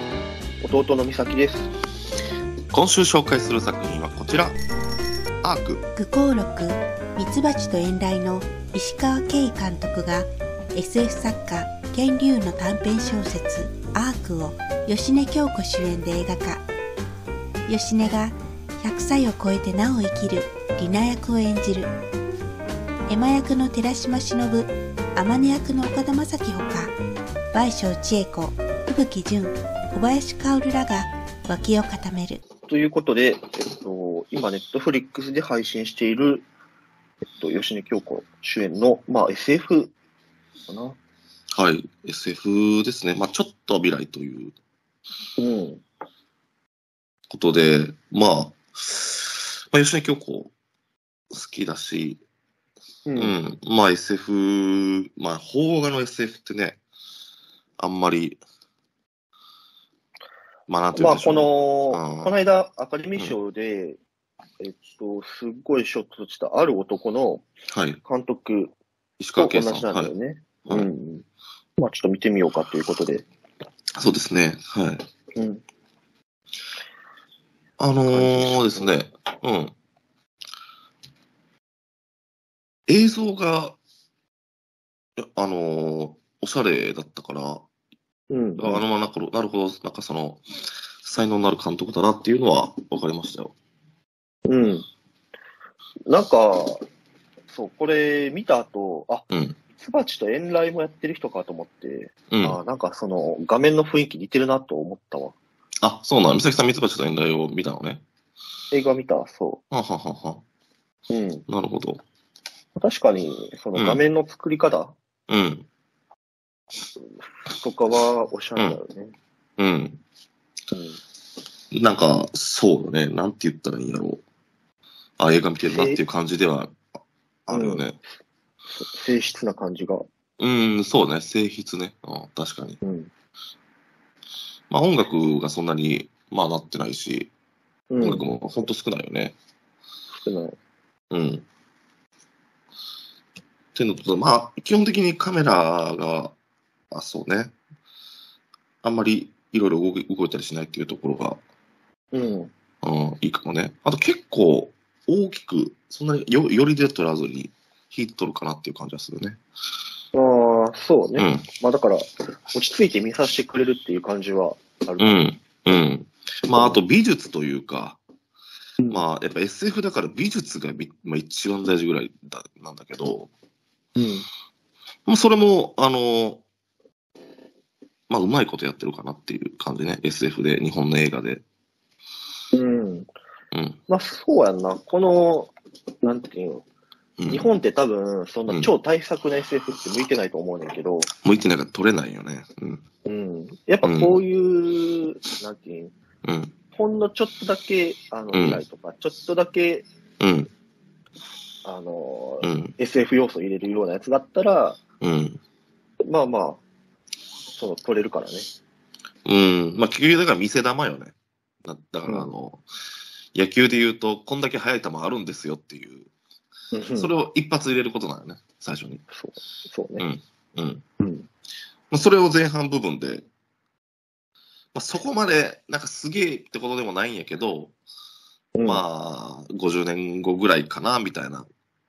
弟の美咲です。今週紹介する作品はこちらアーク愚行録ミツバチと遠雷の石川慶監督が SF 作家権竜の短編小説アークを芳根京子主演で映画化芳根が100歳を超えてなお生きるリナ役を演じるエマ役の寺島しのぶ天音役の岡田将生ほか倍賞千恵子吹雪純小林薫らが脇を固めるということで、えっと、今、ネットフリックスで配信している、えっと、吉根京子主演の、まあ、SF かな。はい SF ですねまあちょっと未来といううん。ことでまあ、まあ、吉根京子好きだし、うう。んん、まあ SF まあ邦画の SF ってねあんまりまあなんて言うまあ、んでしょう、このう、んこの間、アカデミー賞で、えっと、すっごいショックとした、ある男のはい監督石川と圭同さんじなんはだいよね。はういん。まあ、ちょっと見てみようかということで。そうですねはいうん。あのーですね、うん。映像が、いやあのーおしゃれだったから、あうん。のまあなんか、なるほど、なんかその、才能のある監督だなっていうのは分かりましたよ。うん。なんか、そう、これ見た後、あ、うん。ツバチと遠雷もやってる人かと思って、うん。ああ、ーなんかその画面の雰囲気似てるなと思ったわ。そうなの。美咲さん、ミツバチと遠雷を見たのね。映画見た、そはははは。う。うん。なるほど。確かに、その画面の作り方うん。とかはおしゃれだよね。うん。うなんか、そうよね。なんて言ったらいいんだろう。あ、映画見てるなっていう感じではああるよね。ん。静質な感じが。うん、そうね、性質ね。うん、確かに。うん。まあ音楽がそんなに、まあなってないし、う音ん楽。もほんと少ないよね。少ないうん。っていうのと、まあ基本的にカメラが、あ、そうね。あんまりいろいろ動き動いたりしないっていうところが、うん。うん、いいかもね。あと結構大きく、そんなによより出取らずに、火取るかなっていう感じはするね。ああ、そうね。うん。まあだから、落ち着いて見させてくれるっていう感じはあうる。ん。うん。まあ、あと美術というか、まあ、やっぱ SF だから美術がび、まあ、一番大事ぐらいだなんだけど、うん。まあ、それも、あの、まあ、うまいことやってるかなっていう感じね。SF で、日本の映画で。うん。うん。まあそうやんな。この、なんていうの、うん、日本って多分、そんな超大作な SF って向いてないと思うねんけど、向いてないから撮れないよね。うん。うんやっぱこういう、なんていうのうん。ほんのちょっとだけ、あの、うん未来とか、ちょっとだけ、うん。あの、うん。 SF 要素入れるようなやつだったら、うん。まあまあ、その、取れるからね。うん。まあ、結局、だから見せ玉よね。だだから、あの、野球で言うと、こんだけ速い球あるんですよっていう、それは、を一発入れることなのね、最初に。そう、そうね。うん。うん。まあ、それを前半部分で、まあ、そこまでなんかすげえってことでもないんやけど、うんまあ50年後ぐらいかなみたいな。